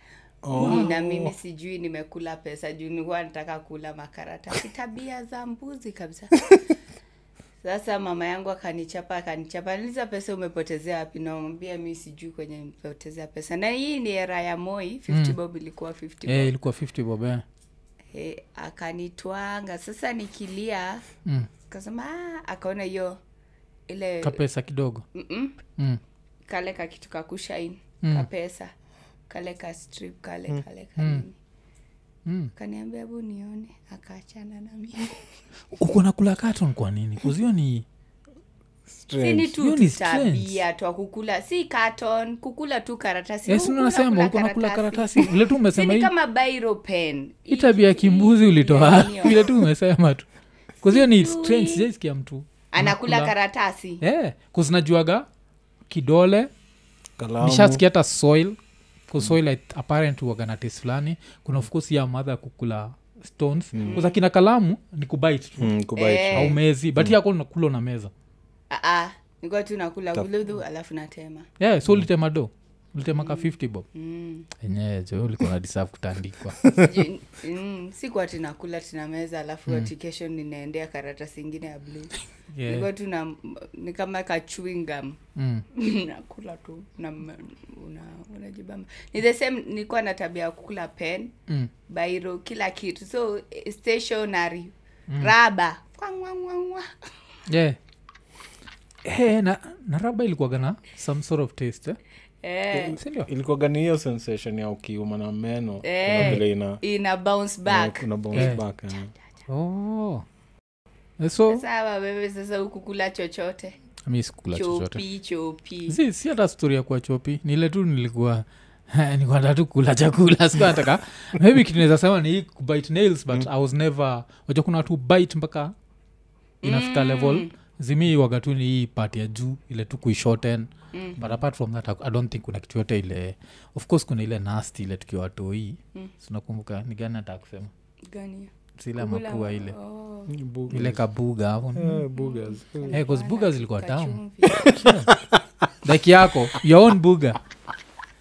oh. na mimi sijui nimekula pesa juu nilikuwa nataka kula makaratasi tabia za mbuzi kabisa sasa mama yangu akanichapa akanichapa niza pesa umepotezea wapi namwambia mi sijui kwenye nimepotezea pesa na hii ni era ya moi 50 bob ilikuwa 50 Eh, ilikuwa 50 bob eh. Eh, akanitwanga sasa nikilia mm. kasema "Ah," akaona hiyo ile kapesa kidogo Mm-mm. mm. kale ka kitu kakushain mm. kapesa kale ka strip kale mm. kale kanini Mm. kaniambia hebu nione akaachana na mimi uko nakula katon kwa nini kuzio ni si ni tu Hiyo ni tu tabia twa kukula si carton kukula tu karatasi yes, Ukula- Eh, unasema kula uko nakula karatasi vile tu Si umesema ni hii Yaani kama biro pen hii tabia ya kimbuzi ulitoa Hiyo. vile tu umesema tu kuzio ni strange sijaisikia mtu anakula karatasi eh, kuzinajuaga kidole Kalamu. nishasikia hata soil kusoil like, apparent huwaga na taste fulani kuna of course ya madha ya kukula stones mm. kina kalamu ni kubite tu Mm, kubite. Eh. aumezi but mm. yako unakula na meza Ah, ah, nilikuwa tu nakula guludhu alafu natema yeah, so ulitema do ulitema Mm. ka 50 bob enyewe jo ulikuwa na deserve kutandikwa Ju- mm, sikuwa tinakula tinameza alafu Mm. ati kesho ninaendea karatasi ingine ya bluu yeah. nilikuwa tu na ni kama ka chewing gum mm. nakula tu na m- una- unajibamba ni the same nilikuwa na tabia ya kukula pen Mm. bairo kila kitu so eh, stationary Mm. raba Kwa ngwa ngwa ngwa. yeah. Hey, na, na raba ilikuwaga na some sort of taste eh? Eh, sindio ilikuwa gani hiyo sensation ya ukiuma na meno Eh. kuna vile ina ina bounce back kuna bounce Eh. back, eh. oh. Eh, so sawa wewe sasa hukukula chochote mi sikula chochote chopi chopi si si hata stori ya kuwa chopi nile tu nilikuwa nilikuwa nataka tu kula chakula sikuwa nataka maybe kitu naweza sema ni hii kubite nails but i was never waja kuna watu bite mpaka inafika level zimi waga tu ni hii part ya juu ile tu kuishorten mm. but apart from that i don't think kuna kitu yote ile of course kuna ile nasty ile tukiwa toi mm. sinakumbuka ni gani nataka kusema gani sile mapua ile oh, Bu- ile kabuga hapo eh, boogers. Eh, 'cause buga zilikuwa tamu kachumvi. like yako your own buga